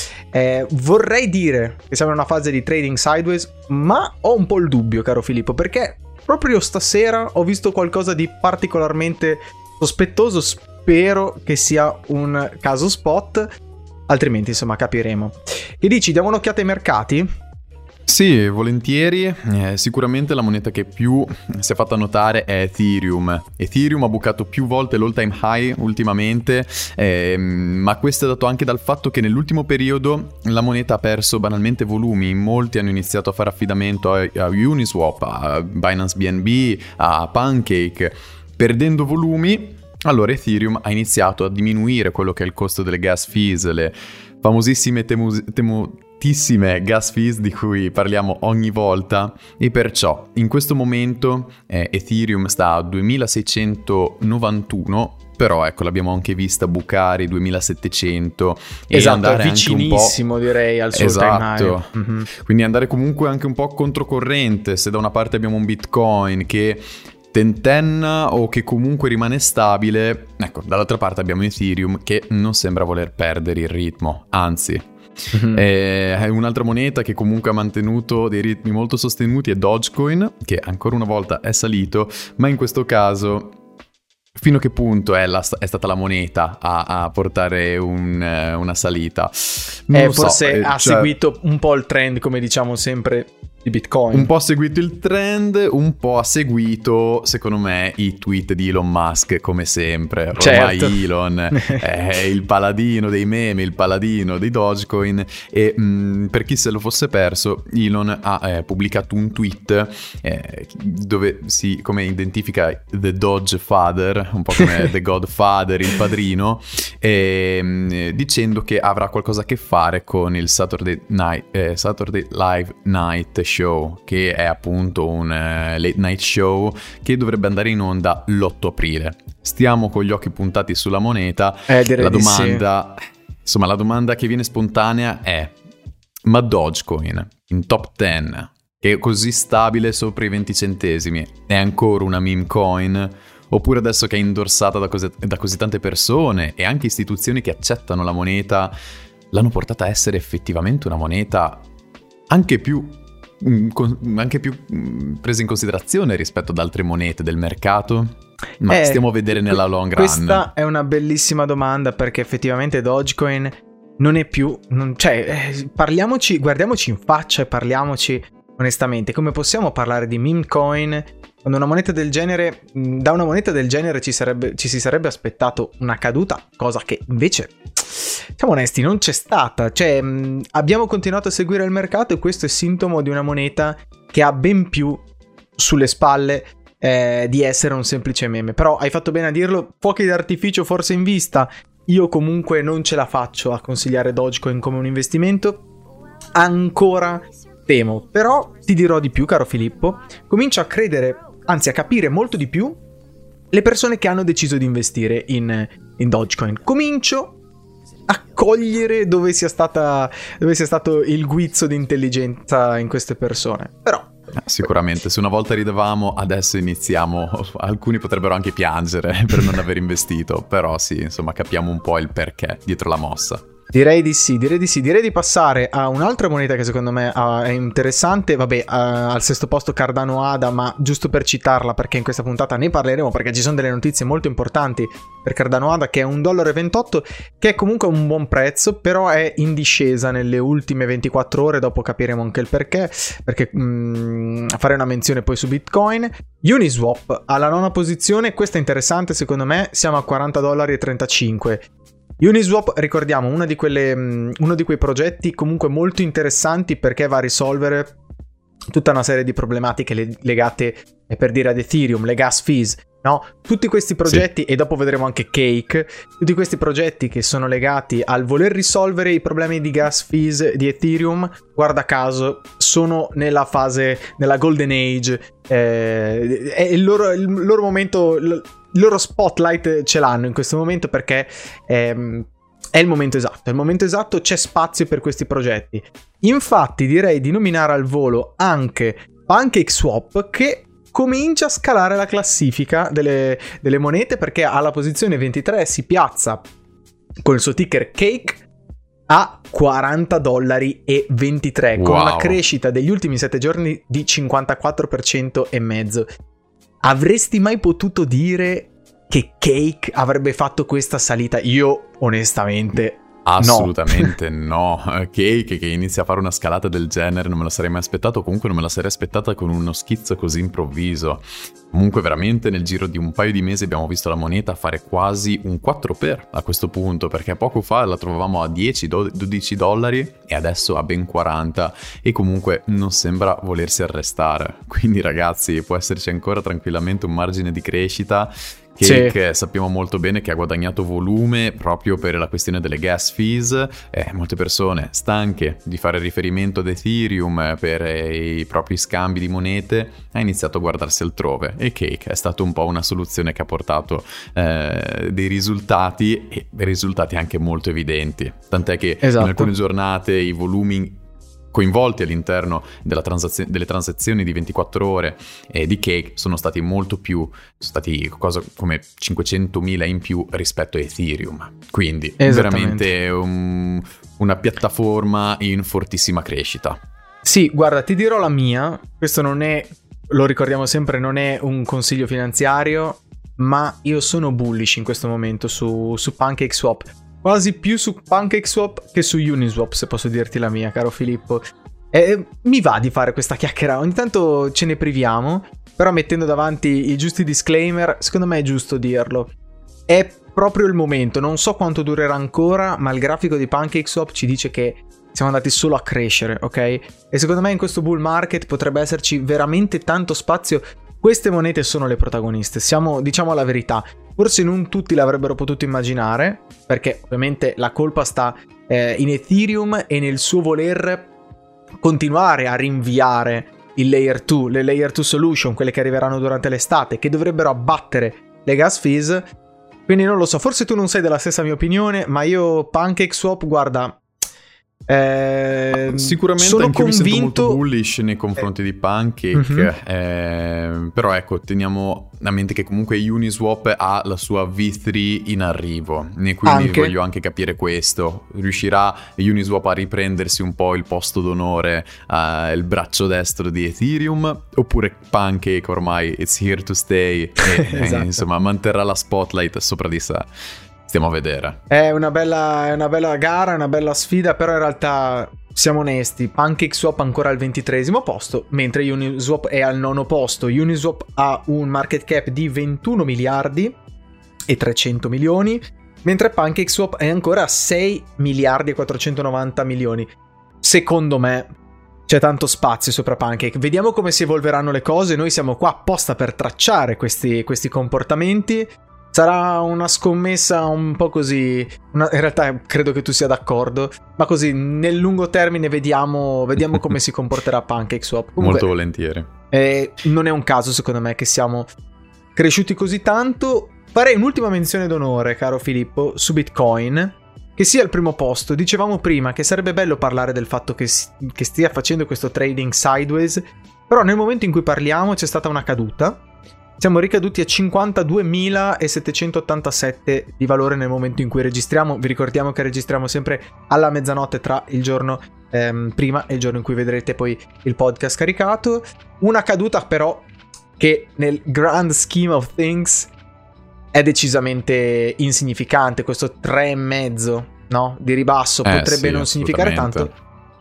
eh, vorrei dire che siamo in una fase di trading sideways, ma ho un po' il dubbio, caro Filippo, perché proprio stasera ho visto qualcosa di particolarmente sospettoso, spero che sia un caso spot altrimenti insomma capiremo. Che dici, diamo un'occhiata ai mercati? Sì, volentieri. Eh, sicuramente la moneta che più si è fatta notare è Ethereum. Ethereum ha bucato più volte l'all time high ultimamente, eh, ma questo è dato anche dal fatto che nell'ultimo periodo la moneta ha perso banalmente volumi. Molti hanno iniziato a fare affidamento a, a Uniswap, a Binance BNB, a Pancake. Perdendo volumi, allora Ethereum ha iniziato a diminuire quello che è il costo delle gas fees, le famosissime temu- temutissime gas fees di cui parliamo ogni volta. E perciò in questo momento eh, Ethereum sta a 2691 però ecco l'abbiamo anche vista bucare i 2700 esatto, e andare vicinissimo direi al suo esatto. mm-hmm. quindi andare comunque anche un po' controcorrente. Se da una parte abbiamo un bitcoin che tentenna o che comunque rimane stabile. Ecco, dall'altra parte abbiamo Ethereum che non sembra voler perdere il ritmo, anzi. Mm-hmm. È un'altra moneta che comunque ha mantenuto dei ritmi molto sostenuti è Dogecoin, che ancora una volta è salito, ma in questo caso fino a che punto è, la, è stata la moneta a, a portare un, una salita? Eh, forse so, eh, ha cioè... seguito un po' il trend, come diciamo sempre di Bitcoin. Un po' ha seguito il trend, un po' ha seguito, secondo me, i tweet di Elon Musk, come sempre. Ormai Certo. Elon è il paladino dei meme, il paladino dei Dogecoin. E mh, per chi se lo fosse perso, Elon ha eh, pubblicato un tweet eh, dove si come identifica The Doge Father, un po' come The Godfather, il padrino, e, mh, dicendo che avrà qualcosa a che fare con il Saturday, Night, eh, Saturday Live Night Show, che è appunto un eh, late night show che dovrebbe andare in onda l'8 aprile. Stiamo con gli occhi puntati sulla moneta. Eh, La di sì. domanda, insomma, la domanda che viene spontanea è: ma Dogecoin in top 10, che è così stabile sopra i 20 centesimi, è ancora una meme coin? Oppure adesso che è indorsata da così, da così tante persone e anche istituzioni che accettano la moneta, l'hanno portata a essere effettivamente una moneta anche più, anche più mm, presa in considerazione rispetto ad altre monete del mercato? Ma Eh, stiamo a vedere nella long run. Questa è una bellissima domanda perché effettivamente Dogecoin non è più... non- cioè, eh, parliamoci, guardiamoci in faccia e parliamoci onestamente. Come possiamo parlare di meme coin quando una moneta del genere... mh, Da una moneta del genere ci, sarebbe- ci si sarebbe aspettato una caduta, cosa che invece... Siamo onesti, non c'è stata. Cioè, mh, abbiamo continuato a seguire il mercato e questo è sintomo di una moneta che ha ben più sulle spalle eh, di essere un semplice meme. Però hai fatto bene a dirlo, fuochi d'artificio forse in vista. Io comunque non ce la faccio a consigliare Dogecoin come un investimento. Ancora temo. Però ti dirò di più, caro Filippo. Comincio a credere, anzi a capire molto di più le persone che hanno deciso di investire in, in Dogecoin. Comincio a cogliere dove sia, stata, dove sia stato il guizzo di intelligenza in queste persone. Però Eh, Sicuramente, se una volta ridevamo, adesso iniziamo. Alcuni potrebbero anche piangere per non aver investito, però sì, insomma, capiamo un po' il perché dietro la mossa. Direi di sì, direi di sì. Direi di passare a un'altra moneta che secondo me ah, è interessante. Vabbè, eh, al sesto posto Cardano Ada, ma giusto per citarla perché in questa puntata ne parleremo perché ci sono delle notizie molto importanti per Cardano Ada che è 1,28$, che è comunque un buon prezzo, però è in discesa nelle ultime 24 ore, dopo capiremo anche il perché, perché mm, farei una menzione poi su Bitcoin. Uniswap alla nona posizione, questa è interessante secondo me, siamo a 40,35$. Uniswap, ricordiamo, una di quelle, mh, uno di quei progetti comunque molto interessanti perché va a risolvere tutta una serie di problematiche le- legate, eh, per dire, ad Ethereum, le gas fees. No, tutti questi progetti, e dopo vedremo anche Cake, tutti questi progetti che sono legati al voler risolvere i problemi di gas fees di Ethereum, guarda caso, sono nella fase, nella golden age, eh, è il loro, il loro momento, il loro spotlight ce l'hanno in questo momento perché ehm, è il momento esatto, è il momento esatto, c'è spazio per questi progetti. Infatti direi di nominare al volo anche PancakeSwap che comincia a scalare la classifica delle, delle monete perché alla posizione 23 si piazza con il suo ticker Cake a 40 dollari e 23 con Wow. una crescita degli ultimi 7 giorni di 54% e mezzo. Avresti mai potuto dire che Cake avrebbe fatto questa salita? Io onestamente Assolutamente no. Cake che inizia a fare una scalata del genere non me la sarei mai aspettato, comunque non me la sarei aspettata con uno schizzo così improvviso. Comunque veramente nel giro di un paio di mesi abbiamo visto la moneta fare quasi un 4 per a questo punto, perché poco fa la trovavamo a 10-12 dollari e adesso a ben 40 e comunque non sembra volersi arrestare. Quindi ragazzi può esserci ancora tranquillamente un margine di crescita Sì. che sappiamo molto bene che ha guadagnato volume proprio per la questione delle gas fees. Eh, molte persone stanche di fare riferimento ad Ethereum per eh, i propri scambi di monete ha iniziato a guardarsi altrove e Cake è stata un po' una soluzione che ha portato eh, dei risultati e risultati anche molto evidenti. Tant'è che Esatto. in alcune giornate i volumi coinvolti all'interno della transazio- delle transazioni di 24 ore eh, di Cake sono stati molto più, sono stati cosa come 500.000 in più rispetto a Ethereum. Quindi veramente un- una piattaforma in fortissima crescita. Sì, guarda, ti dirò la mia. Questo non è, lo ricordiamo sempre, non è un consiglio finanziario, ma io sono bullish in questo momento su, su PancakeSwap. Quasi più su PancakeSwap che su Uniswap, se posso dirti la mia, caro Filippo. E mi va di fare questa chiacchiera, ogni tanto ce ne priviamo, però mettendo davanti i giusti disclaimer, secondo me è giusto dirlo. È proprio il momento, non so quanto durerà ancora, ma il grafico di PancakeSwap ci dice che siamo andati solo a crescere, ok? E secondo me in questo bull market potrebbe esserci veramente tanto spazio. Queste monete sono le protagoniste, siamo, diciamo la verità. Forse non tutti l'avrebbero potuto immaginare, perché ovviamente la colpa sta eh, in Ethereum e nel suo voler continuare a rinviare il layer 2, le layer 2 solution, quelle che arriveranno durante l'estate, che dovrebbero abbattere le gas fees. Quindi non lo so, forse tu non sei della stessa mia opinione, ma io PancakeSwap, guarda, eh, Sicuramente sono anche convinto... mi sento molto bullish nei confronti eh. di Pancake, uh-huh. eh, però ecco, teniamo a mente che comunque Uniswap ha la sua V3 in arrivo, e quindi anche. voglio anche capire questo. Riuscirà Uniswap a riprendersi un po' il posto d'onore, uh, il braccio destro di Ethereum, oppure Pancake ormai it's here to stay e esatto. insomma manterrà la spotlight sopra di sé? Stiamo a vedere. È una bella, è una bella gara, una bella sfida, però in realtà siamo onesti, PancakeSwap ancora al ventitresimo posto, mentre Uniswap è al nono posto. Uniswap ha un market cap di 21 miliardi e 300 milioni, mentre PancakeSwap è ancora a 6 miliardi e 490 milioni. Secondo me c'è tanto spazio sopra Pancake. Vediamo come si evolveranno le cose. Noi siamo qua apposta per tracciare questi, questi comportamenti Sarà una scommessa un po' così. Una, in realtà credo che tu sia d'accordo. Ma così nel lungo termine vediamo, vediamo come si comporterà PancakeSwap. Comunque, Molto volentieri. Eh, non è un caso, secondo me, che siamo cresciuti così tanto. Farei un'ultima menzione d'onore, caro Filippo, su Bitcoin. Che sia al primo posto. Dicevamo prima che sarebbe bello parlare del fatto che, che stia facendo questo trading sideways. Però nel momento in cui parliamo c'è stata una caduta siamo ricaduti a 52.787 di valore nel momento in cui registriamo. Vi ricordiamo che registriamo sempre alla mezzanotte tra il giorno ehm, prima e il giorno in cui vedrete poi il podcast caricato. Una caduta però che nel grand scheme of things è decisamente insignificante. Questo 3,5 no? di ribasso eh, potrebbe sì, non significare tanto.